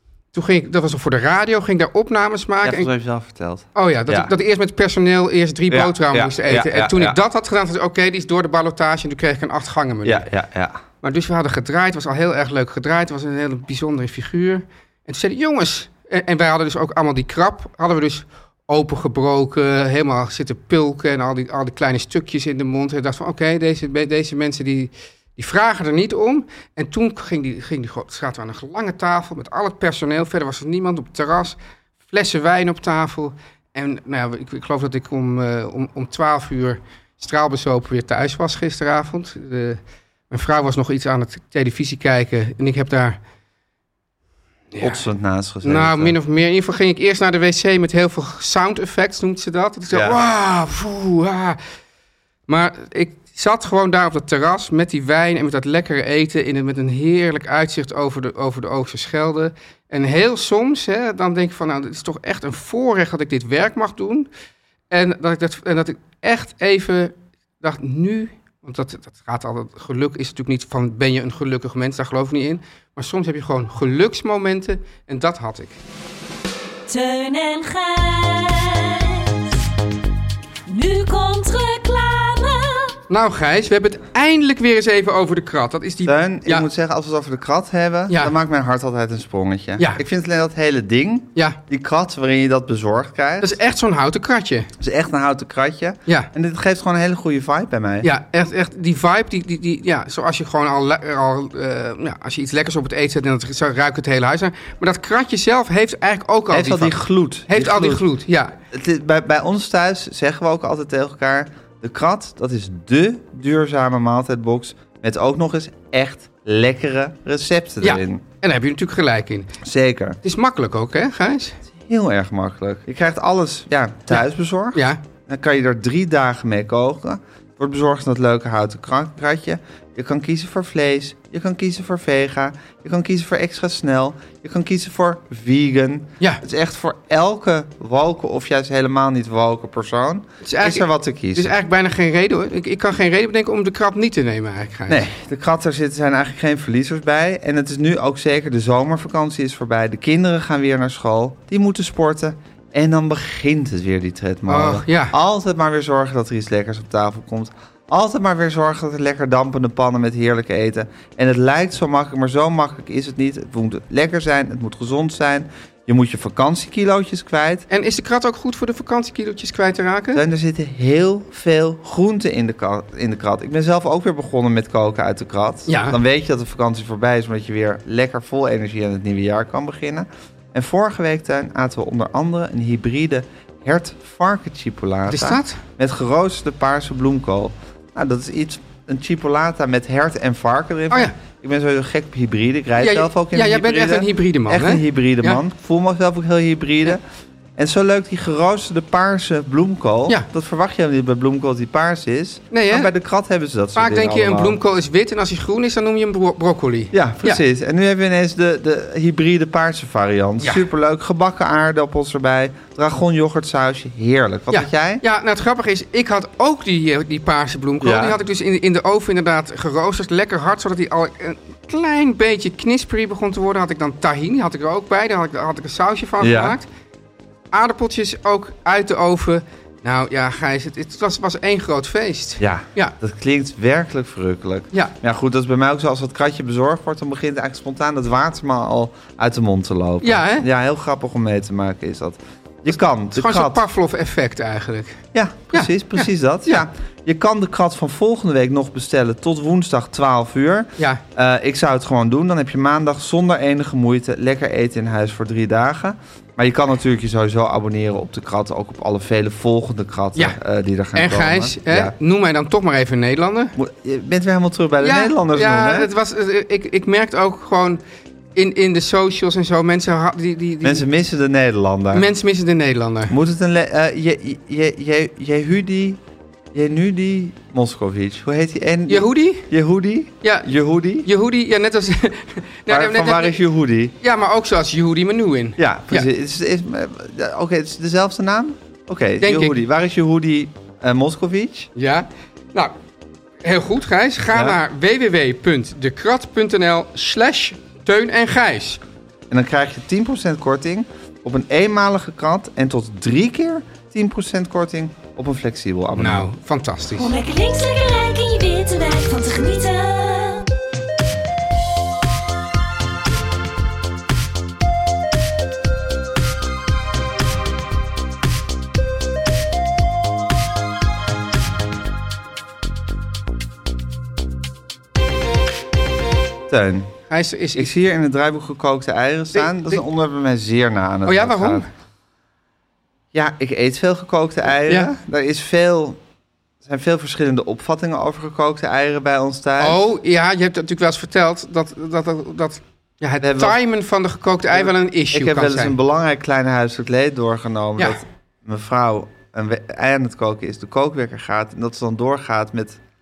Toen ging ik, dat was nog voor de radio, ging ik daar opnames Ja, maken. volgens mij heb je zelf verteld. en, oh ja, dat, Ja. Ik, dat ik eerst met personeel eerst drie Ja, boterhammen ja, moest eten. ja, ja, en toen ja. ik dat had gedaan, dacht ik, oké, die is door de ballotage. En toen kreeg ik een acht gangen menu. Ja, ja, ja. Maar dus we hadden gedraaid, was al heel erg leuk gedraaid. was een hele bijzondere figuur. En toen zeiden jongens... En, en wij hadden dus ook allemaal die krap, hadden we dus opengebroken. Helemaal zitten pulken en al die, al die kleine stukjes in de mond. En ik dacht van, oké, deze, deze mensen die, die vragen er niet om. En toen ging die, ging die, gro- zaten we aan een lange tafel met al het personeel. Verder was er niemand op het terras. Flessen wijn op tafel. En nou ja, ik, ik geloof dat ik om, eh, om, om 12 uur straalbezopen weer thuis was gisteravond. De, mijn vrouw was nog iets aan het televisie kijken. En ik heb daar... Ja. Otsend naast gezeten. Nou, min of meer. In ieder geval ging ik eerst naar de wc met heel veel sound effects, noemt ze dat. Dat ik zei, Ja. wauw, foe, ah. Maar ik zat gewoon daar op dat terras met die wijn en met dat lekkere eten... In een, met een heerlijk uitzicht over de, over de Oosterschelde. En heel soms, hè, dan denk ik van... nou, het is toch echt een voorrecht dat ik dit werk mag doen. En dat ik, dat, en dat ik echt even dacht, nu... Want dat, dat gaat altijd. Geluk is natuurlijk niet van ben je een gelukkig mens, daar geloof ik niet in. Maar soms heb je gewoon geluksmomenten en dat had ik. Teun en Gijs. Nu komt reclame. Nou Gijs, we hebben het eindelijk weer eens even over de krat. Dat is die... Teun, ja, ik moet zeggen, als we het over de krat hebben, Ja. dan maakt mijn hart altijd een sprongetje. Ja. Ik vind alleen dat hele ding, ja, die krat waarin je dat bezorgd krijgt, dat is echt zo'n houten kratje. is echt een houten kratje. Ja. En dit geeft gewoon een hele goede vibe bij mij. Ja, echt, echt die vibe, die, die, die, ja, zoals je gewoon al, le- al eh, ja, als je iets lekkers op het eten zet, en dat zo ruikt het hele huis aan. Maar dat kratje zelf heeft eigenlijk ook al Heeft die, al die vibe. gloed. heeft al die gloed, ja. Het is- bij, bij ons thuis zeggen we ook altijd tegen elkaar: de krat, dat is dé duurzame maaltijdbox. Met ook nog eens echt lekkere recepten ja. erin. En daar heb je natuurlijk gelijk in. Zeker. Het is makkelijk ook, hè, Gijs? Heel erg makkelijk. Je krijgt alles ja, thuis bezorgd. Ja, Dan kan je er drie dagen mee koken. Wordt bezorgd in dat leuke houten kra- kratje. Je kan kiezen voor vlees. Je kan kiezen voor vega. Je kan kiezen voor extra snel. Je kan kiezen voor vegan. ja. Het is echt voor elke woken of juist helemaal niet woken persoon. is Is, eigenlijk- er wat te Er is kiezen. eigenlijk bijna geen reden, hoor. Ik, ik kan geen reden bedenken om de krat niet te nemen, eigenlijk, Gijs. Nee, de kratten zitten zijn eigenlijk geen verliezers bij. En het is nu ook zeker, de zomervakantie is voorbij. De kinderen gaan weer naar school. Die moeten sporten. En dan begint het weer, die tredmolen. Oh, ja. Altijd maar weer zorgen dat er iets lekkers op tafel komt. Altijd maar weer zorgen dat er lekker dampende pannen met heerlijk eten. En het lijkt zo makkelijk, maar zo makkelijk is het niet. Het moet lekker zijn, het moet gezond zijn. Je moet je vakantiekilootjes kwijt. En is de krat ook goed voor de vakantiekilootjes kwijt te raken? En er zitten heel veel groenten in de, ka- in de krat. Ik ben zelf ook weer begonnen met koken uit de krat. Ja. Dan weet je dat de vakantie voorbij is, omdat je weer lekker vol energie aan het nieuwe jaar kan beginnen. En vorige week tuin aten we onder andere een hybride hert varken chipolata. Wat is dat? Met geroosterde paarse bloemkool. Nou, dat is iets, een chipolata met hert en varken erin. Oh ja. Ik ben sowieso gek op hybride. Ik rijd Ja, je- zelf ook in ja, een jij bent hybride. echt een hybride man, Echt hè? een hybride Ja. man. Ik voel mezelf ook heel hybride. Ja. En zo leuk die geroosterde paarse bloemkool. Ja. Dat verwacht je helemaal niet bij bloemkool dat die paars is. Nee, hè? Maar bij de krat hebben ze dat soort Vaak dingen denk je, een allemaal. bloemkool is wit en als hij groen is, dan noem je hem bro- broccoli. Ja, precies. En nu hebben we ineens de, de hybride paarse variant. Ja. Superleuk. Gebakken aardappels erbij. Dragon yoghurtsausje. Heerlijk. Wat ja. had jij? Ja, nou het grappige is, ik had ook die, eh, die paarse bloemkool. Ja. Die had ik dus in, in de oven inderdaad geroosterd. Lekker hard, zodat die al een klein beetje knisperig begon te worden. Had ik dan tahini, had ik er ook bij. Daar had ik, had ik een sausje van Ja. gemaakt. Aardappeltjes ook uit de oven. Nou ja, Gijs, het, het was, was één groot feest. Ja. Ja. Dat klinkt werkelijk verrukkelijk. Ja. Ja goed, dat is bij mij ook zo. Als dat kratje bezorgd wordt, dan begint eigenlijk spontaan dat water maar al uit de mond te lopen. Ja, hè? Ja, heel grappig om mee te maken is dat. Je kan, de Het is gewoon zo'n krat. Pavlov-effect eigenlijk. Ja, precies, precies dat. Ja. ja. Je kan de krat van volgende week nog bestellen tot woensdag 12 uur. Ja. Eh, ik zou het gewoon doen. Dan heb je maandag zonder enige moeite lekker eten in huis voor drie dagen. Maar je kan natuurlijk je sowieso abonneren op de krat. Ook op alle vele volgende kratten Ja. eh, die er gaan En komen. Gijs, hè, Ja. noem mij dan toch maar even een Nederlander. Mo- Je bent weer helemaal terug bij de Nederlanders ja, noemen, hè? het was, het- ik, ik merkte ook gewoon in, in de socials en zo, mensen, ha- die, die, die, Mensen missen de Nederlander. mensen missen de Nederlander. Moet het een... le- eh, je je je Jehudi... Jenudi Moskovic. Hoe heet die? En, Yehudi? Yehudi? Ja, Yehudi? Yehudi, ja, net als... Nou, Waar- net- van net- waar is Yehudi? Ja, maar ook zoals Yehudi Menuhin. Ja, precies. Is, is, eh, ja, Oké, het is dezelfde naam? Oké, Denk Yehudi. Waar is Yehudi eh Moskovic? Ja, nou, heel goed Gijs. Ga Ja. naar www.dekrat.nl slash Teun en Gijs. En dan krijg je 10% korting op een eenmalige krant en tot drie keer 10% korting op een flexibel abonnement. Nou, fantastisch. Om lekker links, lekker rijk in je witte wijk van te genieten. Teun, Gijs, er is ik iets... zie hier in het draaiboek gekookte eieren staan. Ik- Dat is een ik- onderwerp dat mij zeer na aan het Oh ja, hart waarom? gaat. Ja, ik eet veel gekookte eieren. Ja. Er, is veel, er zijn veel verschillende opvattingen over gekookte eieren bij ons thuis. Oh, ja, je hebt natuurlijk wel eens verteld dat, dat, dat, dat ja, het We hebben wel- timen van de gekookte ei wel een issue Ik heb kan wel eens zijn. een belangrijk klein huiselijk leed doorgenomen. Ja. Dat mevrouw een we- ei aan het koken is, de kookwekker gaat. En dat ze dan doorgaat met